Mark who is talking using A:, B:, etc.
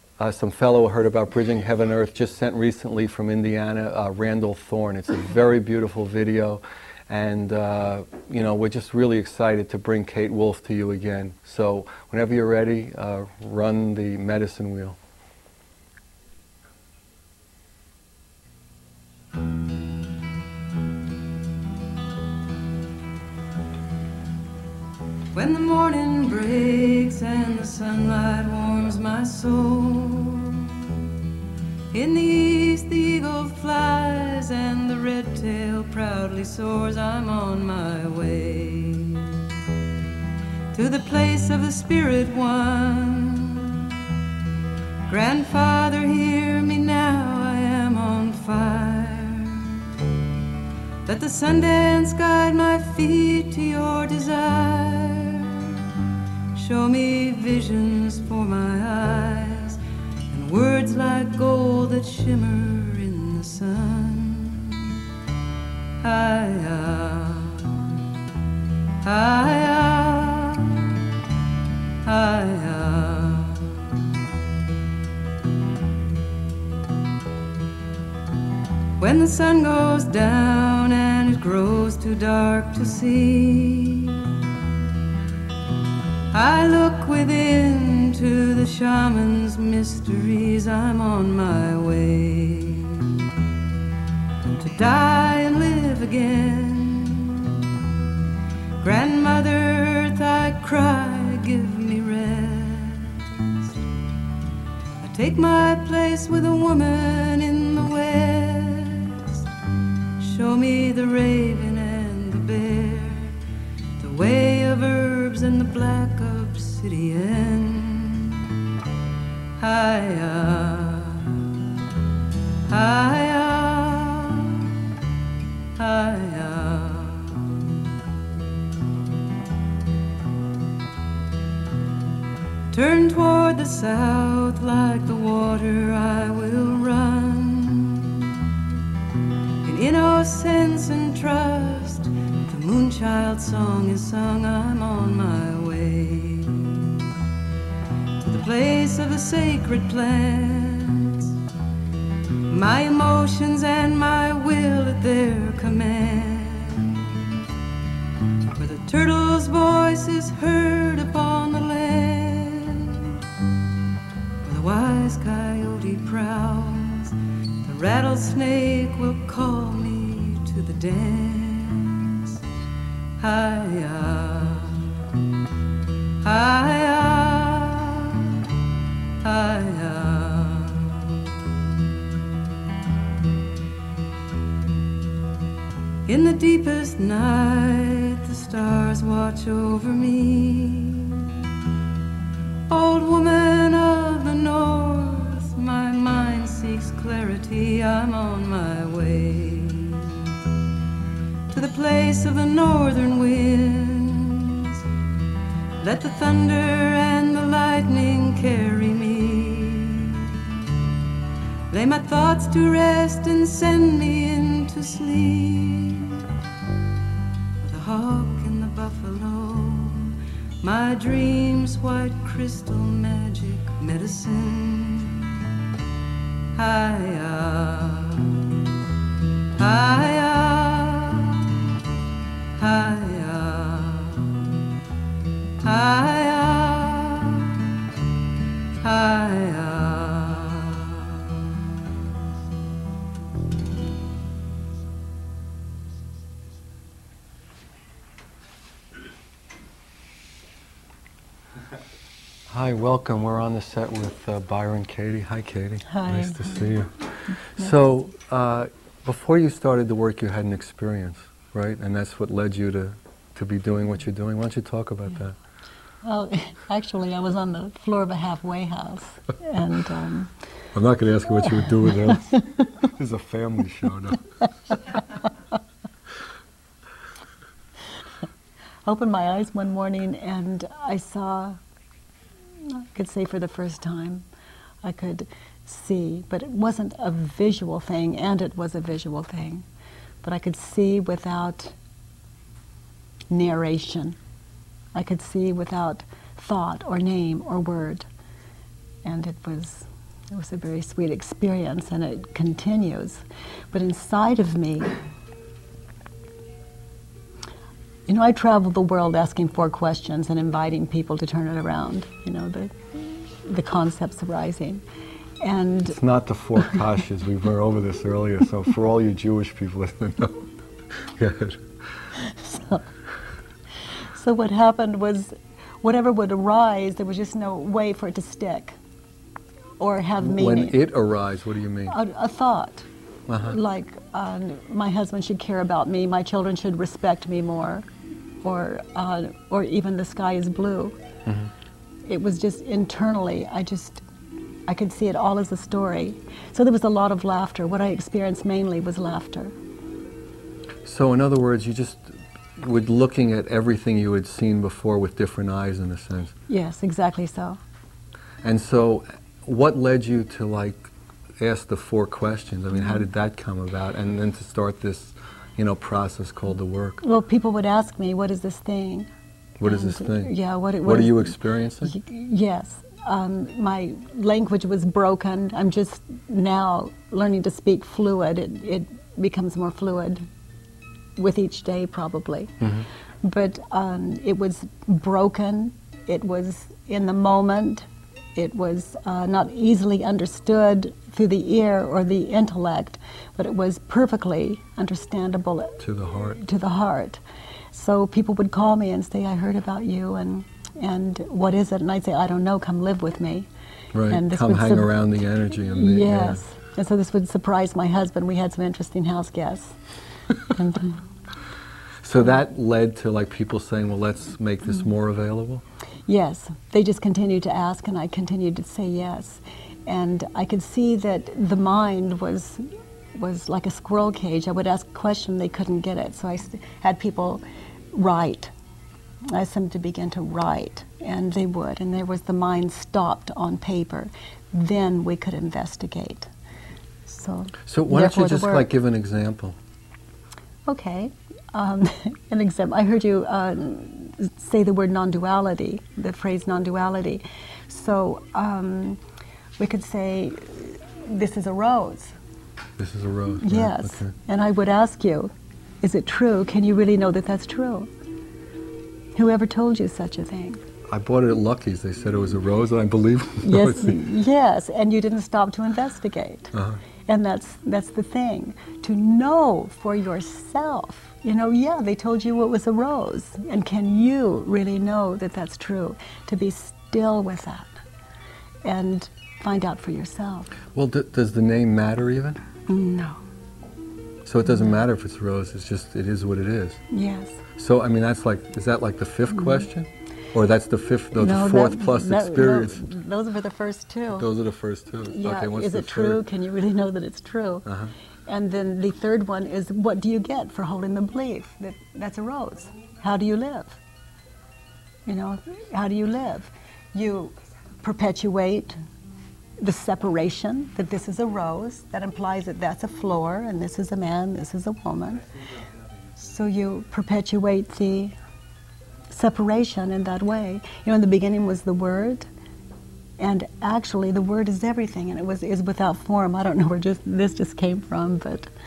A: uh, some fellow heard about Bridging Heaven and Earth just sent recently from Indiana, uh, Randall Thorne. It's a very beautiful video. And, uh, you know, we're just really excited to bring Kate Wolf to you again. So whenever you're ready, uh, run the medicine wheel.
B: When the morning breaks and the sunlight warms my soul in the east, the eagle flies and the red tail proudly soars. I'm on my way to the place of the spirit one. Grandfather, hear me now, I am on fire. Let the Sundance guide my feet to your desire. Show me visions for my eyes words like gold that shimmer in the sun. Hi, hi, hi, When the sun goes down and it grows too dark to see, I look within to the shaman's mysteries. I'm on my way to die and live again. Grandmother Earth, I cry, give me rest. I take my place with a woman in the west. Show me the raven and the bear, and the black obsidian. Hi-ya, hi-ya, hi-ya. Turn toward the south like the water I will run. In innocence and trust, moonchild song is sung, I'm on my way to the place of the sacred plants. My emotions and my will at their command. Where the turtle's voice is heard upon the land. Where the wise coyote prowls, the rattlesnake will call me to the dance. In the deepest night, the stars watch over me. Old woman of the north, my mind seeks clarity. I'm on my way the place of the northern winds. Let the thunder and the lightning carry me. Lay my thoughts to rest and send me into sleep. The hawk and the buffalo, my dreams, white crystal magic medicine. Hi-ya, hi-ya.
A: Hi, welcome. We're on the set with uh, Byron Katie. Hi, Katie.
C: Hi.
A: Nice to see you. So, uh, before you started the work, you had an experience, right? And that's what led you to, to be doing what you're doing. Why don't you talk about that?
C: Well, actually, I was on the floor of a halfway house, and um,
A: I'm not going to ask you what you would do with this. this is a family show now.
C: opened my eyes one morning and I saw, I could say for the first time, I could see, but it wasn't a visual thing, and it was a visual thing, but I could see without narration. I could see without thought or name or word, and it was. It was a very sweet experience, and it continues. But inside of me, you know, I travel the world asking four questions and inviting people to turn it around. You know, the the concepts arising, and
A: It's not the four kashas. We were over this earlier. So, for all you Jewish people listening, no.
C: So, so what happened was, whatever would arise, there was just no way for it to stick, or have meaning.
A: When it arrives, what do you mean?
C: a, a thought,
A: Uh-huh.
C: like uh, my husband should care about me, my children should respect me more, or uh, or even the sky is blue.
A: Mm-hmm.
C: It was just internally, I just I could see it all as a story. So there was a lot of laughter. What I experienced mainly was laughter.
A: So, in other words, you just were looking at everything you had seen before with different eyes, in a sense.
C: Yes, exactly so.
A: And so, what led you to like ask the four questions? I mean, how did that come about? And then to start this, you know, process called the work.
C: Well, people would ask me, "What is this thing?"
A: What is this thing?
C: Yeah, what?
A: What are you experiencing?
C: Yes. Um, my language was broken. I'm just now learning to speak fluid. It, it becomes more fluid with each day, probably. But um, it was broken. It was in the moment. It was uh, not easily understood through the ear or the intellect, but it was perfectly understandable
A: To the heart.
C: to the heart. So people would call me and say, "I heard about you, and and what is it?" And I'd say, "I don't know. Come live with me."
A: Right.
C: And this
A: Come hang around the energy and the
C: Yes. And so this would surprise my husband. We had some interesting house guests. and, um,
A: So that led to like people saying, well, let's make this more available.
C: yes, they just continued to ask, and I continued to say yes. And I could see that the mind was was like a squirrel cage. I would ask a question, they couldn't get it. So I had people write. I asked them to begin to write, and they would. And there was the mind stopped on paper. Then we could investigate. So,
A: So why don't you just like give an example?
C: Okay. Um, an example. I heard you uh, say the word non-duality, the phrase non-duality. So um, we could say, "This is a rose."
A: This is a rose. right?
C: Yes.
A: Okay.
C: And I would ask you, "Is it true? Can you really know that that's true?" Whoever told you such a thing?
A: I bought it at Lucky's. They said it was a rose, and I believe them.
C: Yes, yes, and you didn't stop to investigate.
A: Uh-huh.
C: And that's that's the thing. To know for yourself. You know, yeah, they told you it was a rose. And can you really know that that's true? To be still with that and find out for yourself.
A: Well, d- does the name matter even?
C: No.
A: So it doesn't matter if it's a rose. It's just it is what it is.
C: Yes.
A: So I mean, that's like is that like the 5th question, or that's the fifth, no,
C: no,
A: the fourth
C: that-
A: plus
C: that- no,
A: experience?
C: those were the first two.
A: Those are the first two.
C: Yeah,
A: okay,
C: is it true?
A: third?
C: Can you really know that it's true?
A: Uh-huh.
C: And then the third one is what do you get for holding the belief that that's a rose? How do you live? You know, how do you live? You perpetuate the separation that this is a rose, that implies that that's a floor and this is a man, this is a woman. So you perpetuate the separation in that way. You know, in the beginning was the word, and actually the word is everything, and it was is without form. I don't know where just this just came from, but